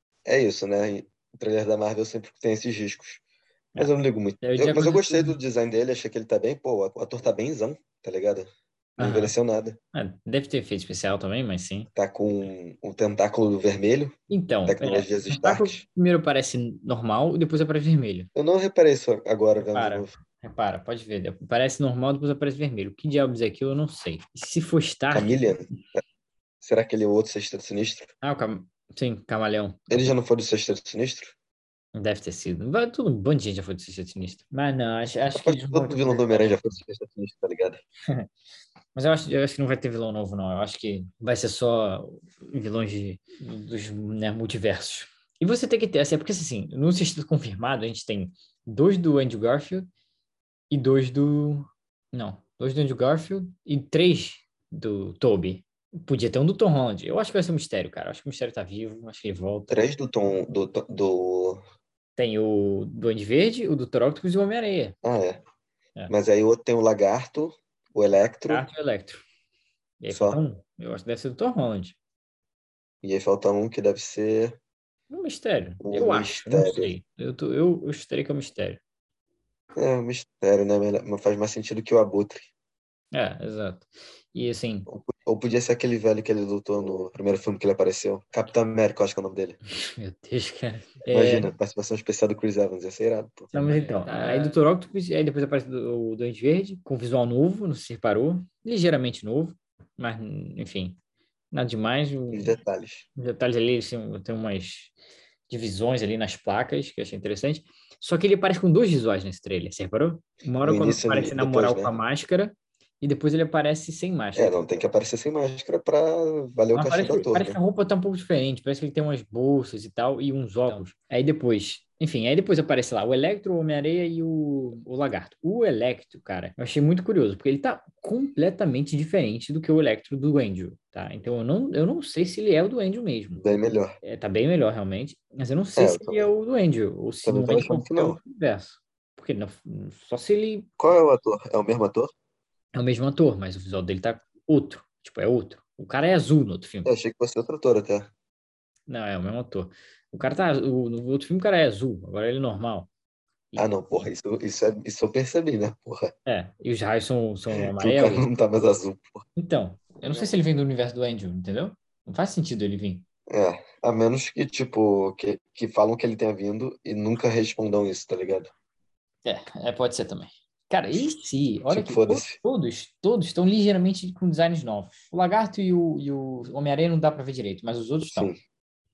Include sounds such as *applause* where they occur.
é isso, né? O trailer da Marvel sempre tem esses riscos. Mas eu não ligo muito. É. Eu um- Eu- já mas eu gostei aconteceu- do design dele, achei que ele tá bem. Pô, o ator tá benzão, tá ligado? Não Aham. envelheceu nada. Ah, deve ter efeito especial também, mas sim. Tá com o tentáculo vermelho, Então, é, tecnologias o Stark. tentáculo primeiro aparece normal, depois aparece vermelho. Eu não reparei isso agora, né, vendo Para. de novo. Repara, pode ver. de- Aparece normal, depois aparece vermelho. Que diabos é aquilo? Eu não sei. E se for Stark... Camillion? Será que ele é o outro Sexteto Sinistro? Ah, o cam... sim, camaleão. Ele já não foi do Sexteto Sinistro? Deve ter sido. Vai- Tudo, um monte de gente já foi do Sexteto Sinistro. Mas não, acho, acho que... Rapaz, eles não é vão todo vilão do Homem-Aranha já foi do Sexteto Sinistro, tá ligado? Mas eu acho, eu acho que não vai ter vilão novo, não. Eu acho que vai ser só vilões de- dos né, multiversos. E você tem que ter, assim, é porque assim, no sentido confirmado, a gente tem dois do Andrew Garfield e dois do. Não, dois do Andrew Garfield e três do Toby. Podia ter um do Tom Holland. Eu acho que vai ser um mistério, cara. Eu acho que o mistério tá vivo, acho que ele volta. Três do Tom... Do, do... Tem o Duende Verde, o Dr. Octopus e o Homem-Aranha. Ah, é. É. Mas aí o outro tem o Lagarto, o Electro, Tá? E o Electro. E aí, Só. falta um. Eu acho que deve ser do Tom Holland. e aí falta um que deve ser... Um mistério. Um eu acho, não mistério. sei. Eu, tô, eu, eu chutaria que é um mistério. É, um mistério, né? Melhor- Mas faz mais sentido que o Abutre. É, exato. E assim, *laughs* Ou podia ser aquele velho que ele lutou no primeiro filme que ele apareceu. Capitão América, eu acho que é o nome dele. meu Deus, cara. É, Imagina, participação especial do Chris Evans. Ia ser irado, pô. não, mas então, aí Dr. Octopus, aí depois aparece o Duende Verde, com visual novo, não se reparou. Ligeiramente novo, mas enfim, nada demais. O- Os detalhes. Os detalhes ali, assim, tem umas divisões ali nas placas, que eu achei interessante. Só que ele aparece com dois visuais nesse trailer, você reparou? Uma hora No quando início e aparece na depois, moral né? com a máscara, e depois ele aparece sem máscara. É, não, tem que aparecer sem máscara pra valer o Mas cachê parece, do ator. parece né? que a roupa tá um pouco diferente, parece que ele tem umas bolsas e tal, e uns óculos. Aí depois, enfim, aí depois aparece lá o Electro, o Homem-Areia e o, o Lagarto. O Electro, cara, eu achei muito curioso, porque ele tá completamente diferente do que o Electro do Andrew, tá? Então eu não, eu não sei se ele é o do Andrew mesmo. Bem melhor. É, tá bem melhor, realmente, mas eu não sei É, eu se ele também- é o do Andrew, ou se também não tô é o achando que qualquer não. outro universo. Porque não, só se ele Qual é o ator? É o mesmo ator? é o mesmo ator, mas o visual dele tá outro, tipo, é outro. O cara é azul no outro filme. Eu achei que fosse outro ator até. Não, é o mesmo ator. O cara tá. O, no outro filme o cara é azul, agora ele é normal. Ah, não, porra, isso, isso, é- isso eu percebi, né, porra? É, e os raios são, *laughs* são Que o cara amarelos. não tá mais azul. Então, eu não sei se ele vem do universo do Andrew, entendeu? Não faz sentido ele vir. É, a menos que, tipo, que, que falam que ele tenha vindo e nunca respondam isso, tá ligado? É, é, pode ser também. Cara, *laughs* e se? Olha Tipo, que foda-se. todos, todos estão ligeiramente com designs novos. O Lagarto e o, e o Homem-Aranha não dá pra ver direito, mas os outros estão. Sim.